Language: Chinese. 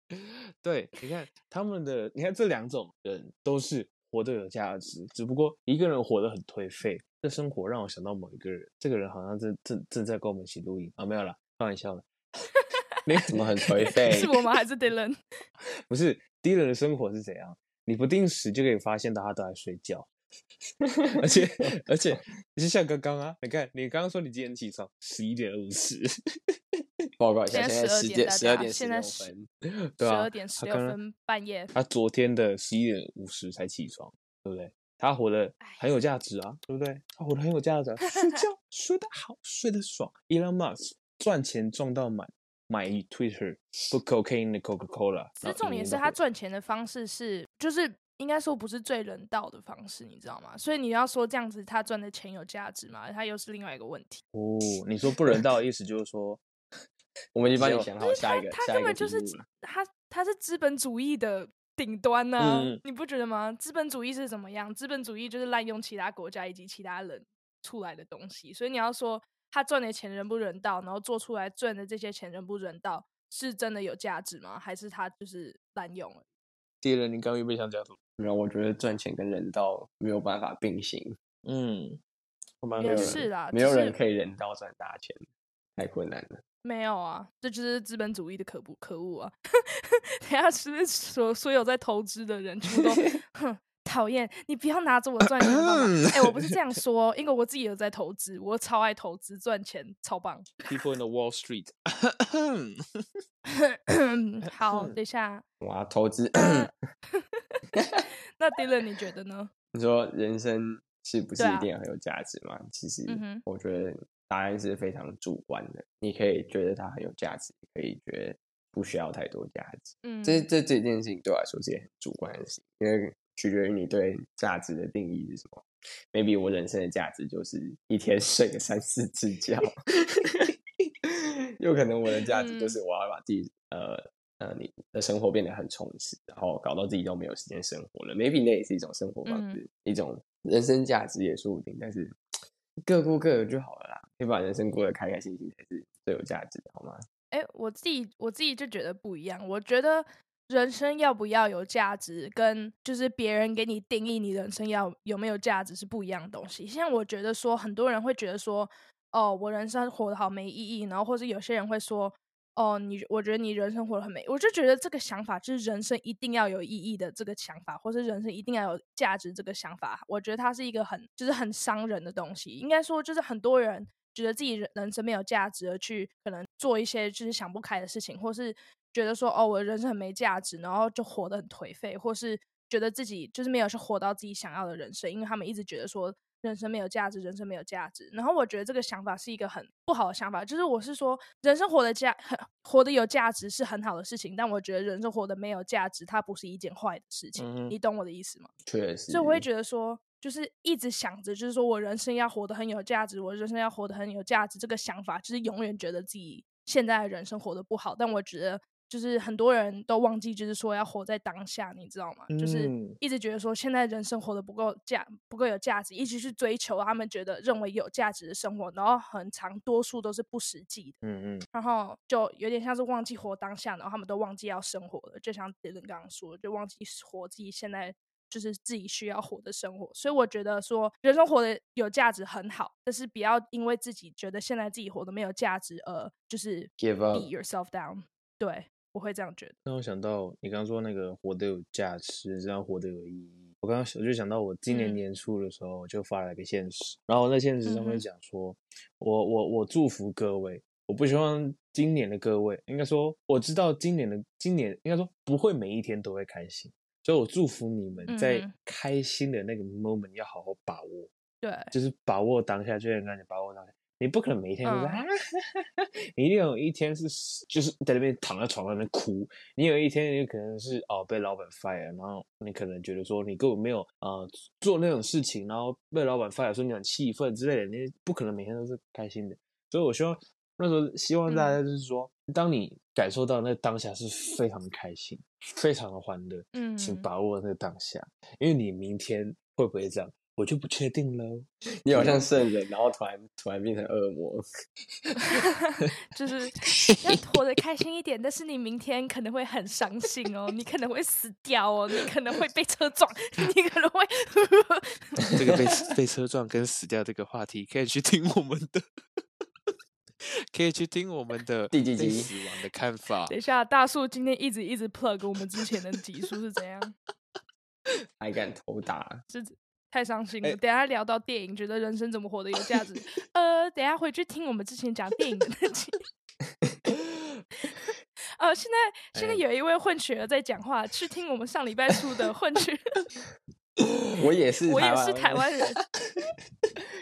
对，你看他们的，你看这两种人都是活得有价值，只不过一个人活得很颓废。这生活让我想到某一个人，这个人好像正正正在跟我们一起录音啊，没有啦，开玩笑的。那怎么 很颓哎废？是我吗？还是 Dylan？不是第一人的生活是怎样？你不定时就可以发现到他都在睡觉， 而且而且就像刚刚啊，你看你刚刚说你几点起床？十一点五十， 报告一下，现在现在12十点点大十二家点十现在六是分，对十啊二，点十他六刚刚分半夜。他昨天的十一点五十才起床，对不对？他活得很有价值啊，对不对？他活得很有价值、啊，睡觉睡得好，睡得爽。Elon Musk 赚钱赚到满，买 Twitter，不 cocaine 的 Coca Cola。其实重点是他赚钱的方式是，就是应该说不是最人道的方式，你知道吗？所以你要说这样子他赚的钱有价值吗？他又是另外一个问题。哦，你说不人道的意思就是说，我们已经帮就你是想就好是他下一个他下一根个本题就是目资了。他他是资本主义的顶端呢、嗯你不觉得吗？资本主义是怎么样？资本主义就是滥用其他国家以及其他人出来的东西，所以你要说他赚的钱人不人道，然后做出来赚的这些钱人不人道，是真的有价值吗？还是他就是滥用了？敌人，你刚刚有没有想讲什么？没有，我觉得赚钱跟人道没有办法并行，嗯，我蛮也有人是啦，啊没只有人啊是可以人道赚大钱，太困难了。没有啊，这就是资本主义的可不可恶啊！ 等一下是不是所所有在投资的人全部 都哼讨厌？你不要拿着我赚钱的方法。哎、我不是这样说，因为我自己有在投资，我超爱投资，赚钱超棒。 people in the Wall Street 嗯好，嗯等一 下， 哇，投资，啊那 Dylan 你觉得呢？你说人生是不是对啊一定要很有价值吗？其实嗯哼我觉得答案是非常主观的，你可以觉得它很有价值，也可以觉得不需要太多价值。嗯，这这这件事情对我来说是一件很主观的事情，因为取决于你对价值的定义是什么。maybe 我人生的价值就是一天睡个三四次 觉，有可能我的价值就嗯是我要把自己、呃呃你的生活变得很充实，然后搞到自己都没有时间生活了。maybe 那也是一种生活方嗯式，一种人生价值也说不定，但是各过各的就好了啦，可以把人生过得开开心心才是最有价值的，好吗？哎、我自己我自己就觉得不一样。我觉得人生要不要有价值，跟就是别人给你定义你人生要有没有价值是不一样的东西。像我觉得说，很多人会觉得说，哦，我人生活得好没意义，然后或者有些人会说，哦，你我觉得你人生活得很美，我就觉得这个想法就是人生一定要有意义的这个想法，或是人生一定要有价值这个想法，我觉得它是一个很就是很伤人的东西。应该说，就是很多人觉得自己人人生没有价值而去可能做一些就是想不开的事情，或是觉得说哦我人生很没价值，然后就活得很颓废，或是觉得自己就是没有去活到自己想要的人生，因为他们一直觉得说人生没有价值，人生没有价值。然后我觉得这个想法是一个很不好的想法，就是我是说人生活的价很活得有价值是很好的事情，但我觉得人生活得没有价值，它不是一件坏的事情。嗯哼你懂我的意思吗？确实，所以我会觉得说，就是一直想着，就是说我人生要活得很有价值，我人生要活得很有价值，这个想法就是永远觉得自己现在的人生活得不好。但我觉得，就是很多人都忘记，就是说要活在当下，你知道吗？就是嗯一直觉得说现在人生活得不够价，不够有价值，一直去追求他们觉得认为有价值的生活，然后很长多数都是不实际的，嗯嗯，然后就有点像是忘记活当下，然后他们都忘记要生活了，就像杰伦刚刚说，就忘记活自己现在就是自己需要活的生活。所以我觉得说，人生活的有价值很好，但是不要因为自己觉得现在自己活的没有价值而就是 Give up beat yourself down。对，我会这样觉得。让我想到你刚刚说那个活得有价值，然后活得有意义。我刚刚想我就想到我今年嗯年初的时候，我就发了一个现实，然后那现实嗯上哼面讲说，我我我祝福各位，我不希望今年的各位，应该说我知道今年的今年应该说不会每一天都会开心，所以我祝福你们在嗯开心的那个 moment 要好好把握。对，就是把握当下，就像刚才把握当下，你不可能每一天都是、嗯啊， 你一定有一天是就是在那边躺在床上那边哭，你有一天你可能是哦被老板 fire，然后你可能觉得说你根本没有呃做那种事情，然后被老板 fire 说你很气愤之类的，你不可能每天都是开心的，所以我希望那时候希望大嗯家就是说，当你感受到那当下是非常的开心，非常的欢乐，嗯，请把握那个当下，因为你明天会不会这样，我就不确定喽。你嗯好像圣人，然后突然突然变成恶魔， 就是要活得开心一点，但是你明天可能会很伤心哦，你可能会死掉哦，你可能会被车撞， 你可能会这个被被车撞跟死掉这个话题，可以去听我们的， 可以去听我们的第几对集死亡的看法等。一下，大树今天一直一直 plug 我们之前的集数是怎样，还敢头打，是太伤心了。哎等一下聊到电影，觉得人生怎么活得有价值？呃，等一下回去听我们之前讲电影的那集。 呃，现在现在哎有一位混血儿在讲话，去听我们上礼拜出的混血儿，我也是，我也是台湾人，